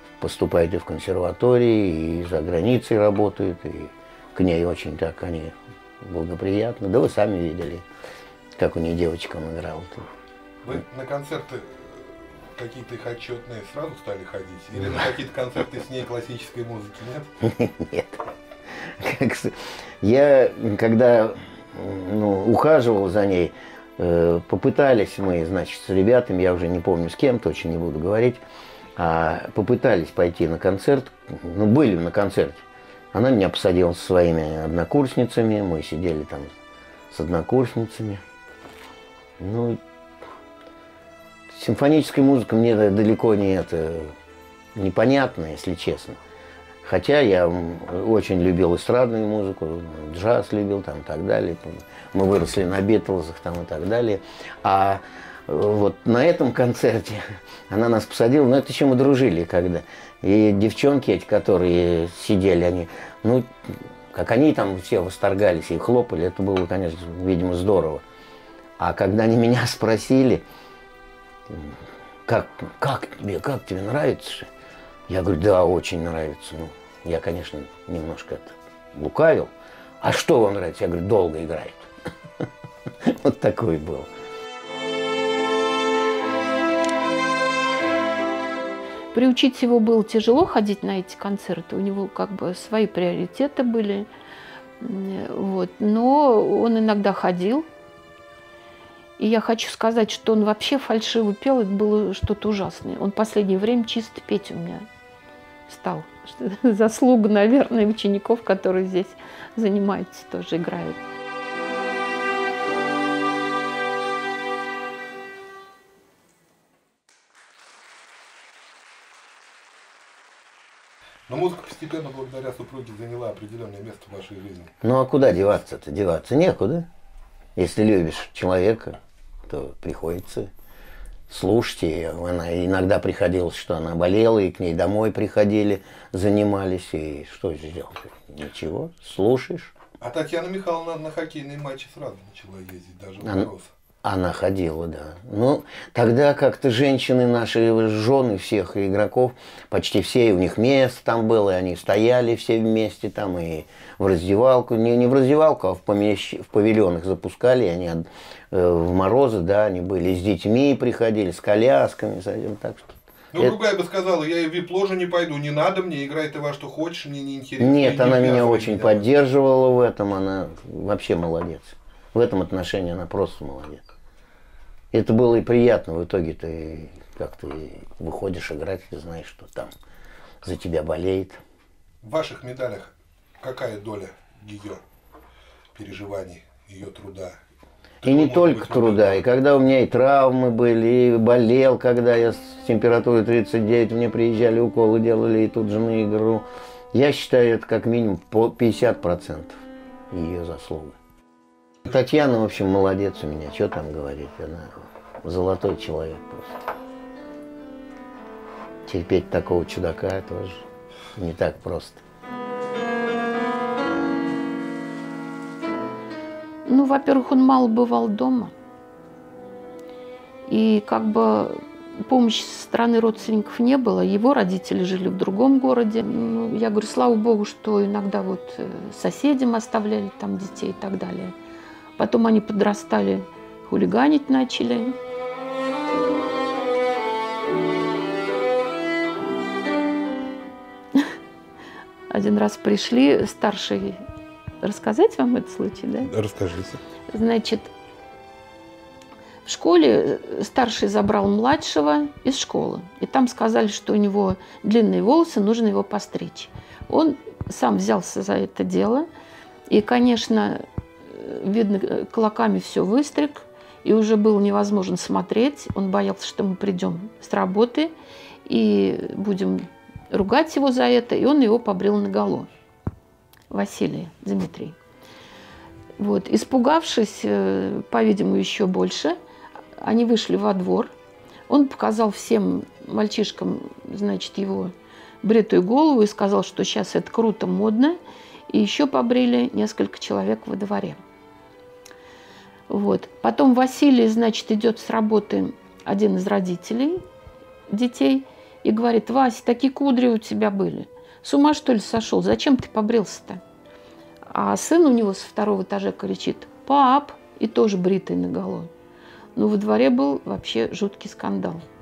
поступает и в консерватории, и за границей работает, и к ней очень так они благоприятны. Да вы сами видели, как у нее девочкам играл. Вы на концерты какие-то их отчетные сразу стали ходить? Или на какие-то концерты с ней классической музыки, нет? Нет. Я, когда ну, ухаживал за ней, э, попытались мы, значит, с ребятами, я уже не помню с кем, точно не буду говорить, а попытались пойти на концерт, ну, были на концерте. Она меня посадила со своими однокурсницами, мы сидели там с однокурсницами. Ну, симфоническая музыка мне далеко не это непонятно, если честно. Хотя я очень любил эстрадную музыку, джаз любил там и так далее. Мы выросли на Битлзах там и так далее. А э, вот на этом концерте она нас посадила, но это еще мы дружили когда. И девчонки эти, которые сидели, они, ну, как они там все восторгались и хлопали, это было, конечно, видимо, здорово. А когда они меня спросили, как, как тебе, как тебе нравится? Я говорю, да, очень нравится. Ну, я, конечно, немножко это лукавил. А что вам нравится? Я говорю, долго играет. Вот такой был. Приучить его было тяжело ходить на эти концерты. У него как бы свои приоритеты были. Вот. Но он иногда ходил, и я хочу сказать, что он вообще фальшиво пел, это было что-то ужасное. Он в последнее время чисто петь у меня стал. Заслуга, наверное, учеников, которые здесь занимаются, тоже играют. Но музыка постепенно, благодаря супруге, заняла определенное место в вашей жизни. Ну а куда деваться-то? Деваться некуда. Если любишь человека, то приходится слушать ее. Она иногда приходилось, что она болела, и к ней домой приходили, занимались. И что сделать? Ничего, слушаешь. А Татьяна Михайловна на хоккейные матчи сразу начала ездить, даже в она, она ходила, да. Ну, тогда как-то женщины, наши жены всех игроков, почти все, и у них место там было, и они стояли все вместе там, и в раздевалку, не, не в раздевалку, а в, помещ... в павильонах запускали, и они э, в морозы, да, они были с детьми приходили, с колясками, совсем так что. Ну, это... другая бы сказала, я в вип-ложу не пойду, не надо мне, играй ты во что хочешь, мне не интересно. Нет, она меня очень поддерживала в этом, она вообще молодец. В этом отношении она просто молодец. Это было и приятно. В итоге ты как ты выходишь играть, ты знаешь, что там за тебя болеет. В ваших медалях какая доля ее переживаний, ее труда? И не только труда, и когда у меня и травмы были, и болел, когда я с температурой 39, мне приезжали уколы, делали и тут же на игру. Я считаю, это как минимум по 50% ее заслуга. Татьяна, в общем, молодец у меня, что там говорить, она золотой человек просто. Терпеть такого чудака тоже не так просто. Ну, во-первых, он мало бывал дома. И как бы помощи со стороны родственников не было. Его родители жили в другом городе. Ну, я говорю, слава богу, что иногда вот э, соседям оставляли там детей и так далее. Потом они подрастали, хулиганить начали. Один раз пришли старший рассказать вам этот случай, да? Расскажите. Значит, в школе старший забрал младшего из школы. И там сказали, что у него длинные волосы, нужно его постричь. Он сам взялся за это дело. И, конечно, видно, клоками все выстриг. И уже было невозможно смотреть. Он боялся, что мы придем с работы и будем ругать его за это. И он его побрил на голову. Василий Дмитрий. Вот. Испугавшись, э, по-видимому, еще больше, они вышли во двор. Он показал всем мальчишкам, значит, его бритую голову и сказал, что сейчас это круто, модно. И еще побрили несколько человек во дворе. Вот. Потом Василий, значит, идет с работы один из родителей детей и говорит, Вася, такие кудри у тебя были. С ума, что ли, сошел? Зачем ты побрился-то? А сын у него со второго этажа кричит, пап, и тоже бритый наголо. Ну, во дворе был вообще жуткий скандал.